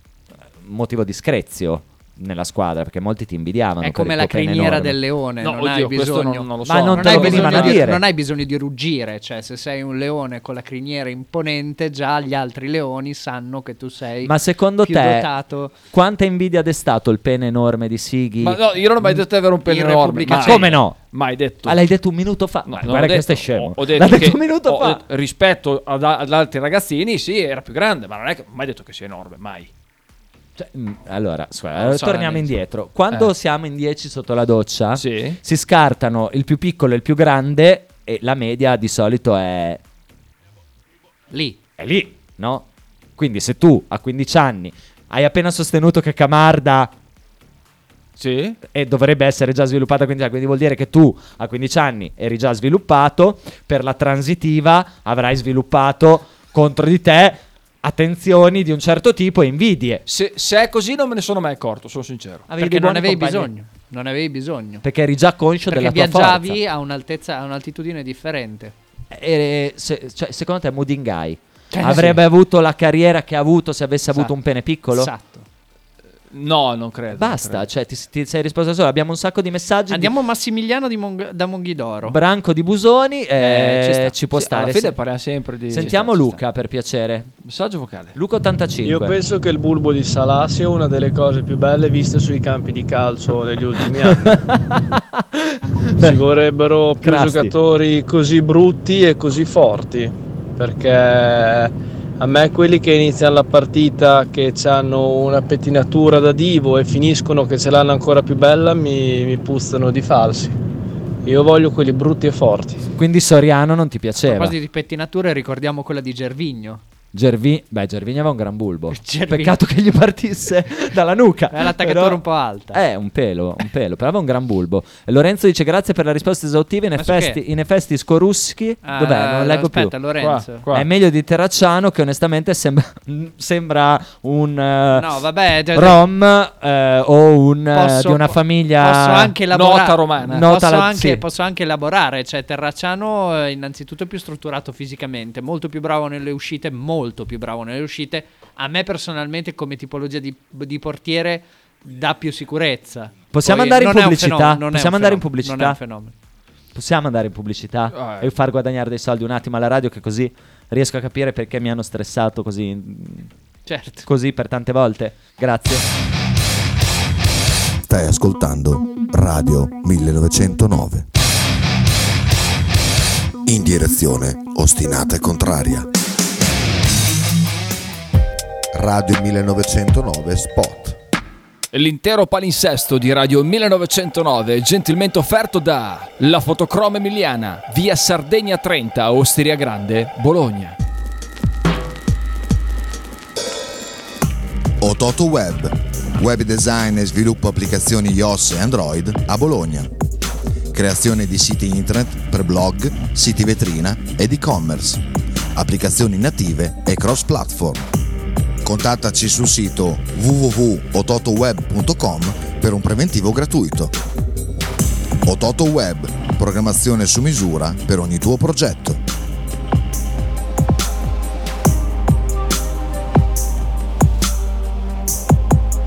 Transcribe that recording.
motivo di screzio nella squadra, perché molti ti invidiavano. È per come il la tuo pene criniera enorme. del leone, No, non oddio, hai questo bisogno. non- non lo so. Ma non non te hai, lo bisogno venivano a di, dire. non hai bisogno di ruggire, cioè se sei un leone con la criniera imponente, già gli altri leoni sanno che tu sei Ma secondo più te, dotato. quanta invidia ha destato il pene enorme di Sighi? Ma no, io non ho mai detto di avere un pene In enorme. Repubblica mai. Ceca. Come no? Mai detto. Ah, l'hai detto un minuto fa. No, Ma non guarda ho che detto. stai scemo. Ho, ho detto L'ha detto che- un minuto ho fa. detto- rispetto ad, ad altri ragazzini, sì, era più grande, ma non è che mai detto che sia enorme, mai. Cioè, mh, allora, scusa, Non lo so torniamo veramente. indietro. Quando siamo in 10 sotto la doccia, Sì. si scartano il più piccolo e il più grande e la media di solito è, Lì. è lì, no? Quindi se tu a 15 anni hai appena sostenuto che Camarda Sì? e dovrebbe essere già sviluppata a 15 anni, quindi vuol dire che tu a 15 anni eri già sviluppato, per la transitiva avrai sviluppato contro di te attenzioni di un certo tipo e invidie. Se, se è così non me ne sono mai accorto, sono sincero. perché Avevi dei non buoni avevi compagni. bisogno. Non avevi bisogno. Perché eri già conscio Perché della tua forza. viaggiavi a un'altezza, a un'altitudine differente. E, se- cioè, secondo te Mudingai avrebbe avuto la carriera che ha avuto se avesse avuto Esatto. un pene piccolo? Esatto. No, non credo. Basta, cioè ti, ti sei risposto da solo. Abbiamo un sacco di messaggi. Andiamo a Massimiliano di Mong- da di Monghidoro. Branco di Busoni. eh, Eh, sta. ci può Sì, stare. Alla fine Se- parliamo sempre di... Sentiamo ci sta, ci Luca per piacere. sta. Messaggio vocale. Luca 85. Io penso che il bulbo di Salah sia una delle cose più belle viste sui campi di calcio negli ultimi anni. Ci vorrebbero più Crasti. giocatori così brutti e così forti, perché a me quelli che iniziano la partita che hanno una pettinatura da divo e finiscono che ce l'hanno ancora più bella mi, mi puzzano di falsi. Io voglio quelli brutti e forti. Quindi Soriano non ti A piaceva. proposito di pettinature, ricordiamo quella di Gervigno. Gervi... Beh, Gervigno aveva un gran bulbo. Gervigno. Peccato che gli partisse dalla nuca. Era l'attaccatura Eh, Però- un po' alta. Eh, un pelo, un pelo, però aveva un gran bulbo. E Lorenzo dice grazie per la risposta esauttiva. In Ma su effetti, che? in effesti scoruschi. Ah, Dov'è? Non leggo aspetta, più. Lorenzo. Qua, qua. È meglio di Terracciano che onestamente sembra, sembra un eh, No, vabbè, cioè, d- d- rom eh, o un, eh, posso- di una famiglia posso anche elaborare- nota romana. Nota posso, la- anche, sì. posso anche elaborare. Cioè, Terracciano, eh, innanzitutto, è più strutturato fisicamente, molto più bravo nelle uscite, molto più bravo nelle uscite. A me personalmente, come tipologia di, di portiere, dà più sicurezza. Possiamo Poi andare in non è un pubblicità? fenomeno, non è Possiamo un fenomeno, andare in pubblicità? Non è un fenomeno. Possiamo andare in pubblicità Eh. e far guadagnare dei soldi un attimo alla radio che così riesco a capire perché mi hanno stressato così, Certo. così per tante volte. Grazie. Stai ascoltando Radio 1909. In direzione ostinata e contraria. Radio 1909 Spot. L'intero palinsesto di Radio 1909 gentilmente offerto da La Fotocroma Emiliana, via Sardegna 30, Osteria Grande, Bologna. Ototo Web, web design e sviluppo applicazioni iOS e Android a Bologna. Creazione di siti internet per blog, siti vetrina ed e-commerce. applicazioni native e cross-platform. Contattaci sul sito www.ototoweb.com per un preventivo gratuito. Ototo Web, programmazione su misura per ogni tuo progetto.